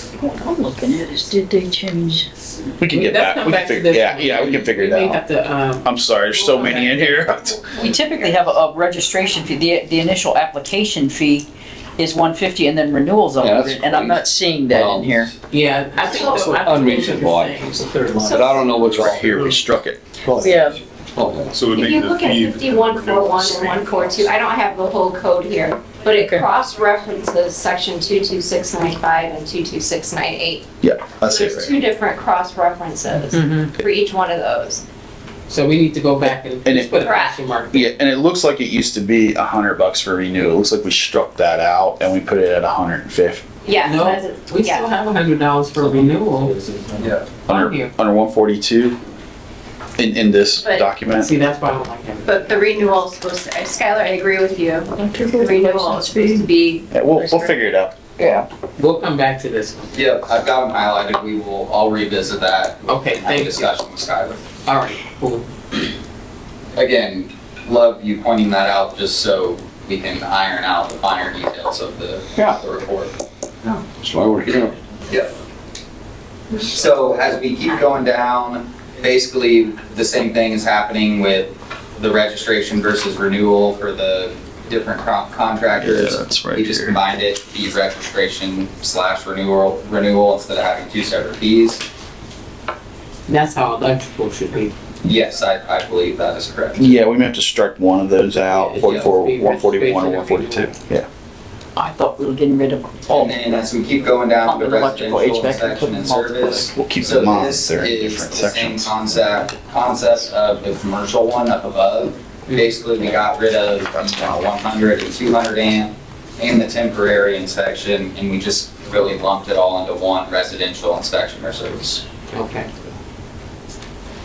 What I'm looking at is, did they change? We can get Let's back, come we back can to figure, this yeah, one. yeah, we can figure it We may out. have to, um, I'm sorry, there's so many in here. We typically have a, a registration fee, the, the initial application fee is one fifty and then renewals on Yeah, that's it, and I'm not seeing that in here. yeah, I think. It's the- Oh, I think what unreasonable, you're I saying. But I don't know what's Right right here. here, we struck it. Yeah, Okay. So we If you look at fifty-one four one and one four two, I don't have the whole code here, but it Okay. cross-references section two-two-six-nine-five and two-two-six-nine-eight. That's it, There's right? two different cross-references mhm. for each one of those. So we need to go back and And just it- put a question mark there. Yeah, and it looks like it used to be a hundred bucks for renew. It looks like we struck that out and we put it at a hundred and fifty. Yeah. No, that's it. We Yeah. still have a hundred dollars for renewal on Under, here. under one forty-two in, in this But- document. See, that's why I don't like that. But the renewal is supposed to, Skylar, I agree with you. The renewal is license supposed fee. to be, Yeah, We'll, we'll figure it out. We'll come back to this one. Yep, I've got them highlighted, we will, I'll revisit that. Okay, Have a thank you. discussion with Skylar. All right, cool. Again, love you pointing that out, just so we can iron out the finer details of the, Yeah. the report. That's why we're here. So as we keep going down, basically the same thing is happening with the registration versus renewal for the different co- contractors. that's We just combined it, the registration slash renewal, renewal instead of having two separate fees. That's how electrical should be. Yes, I, I believe that is correct. Mm. Yeah, we may have to strike one of those Yeah, out, it's forty-four, just be one forty-one or one registration forty-two. Yeah. I thought we were getting rid of And then as we keep going down to the Under electrical residential HVAC, inspection and put multiple. service, We'll keep So them on, this they're in is different the same sections. concept, concept of the commercial one up above. Mm. Basically, we got rid of the uh, 100 and 200 amp and the temporary inspection, and we just really lumped it all into one residential inspection or service. Okay.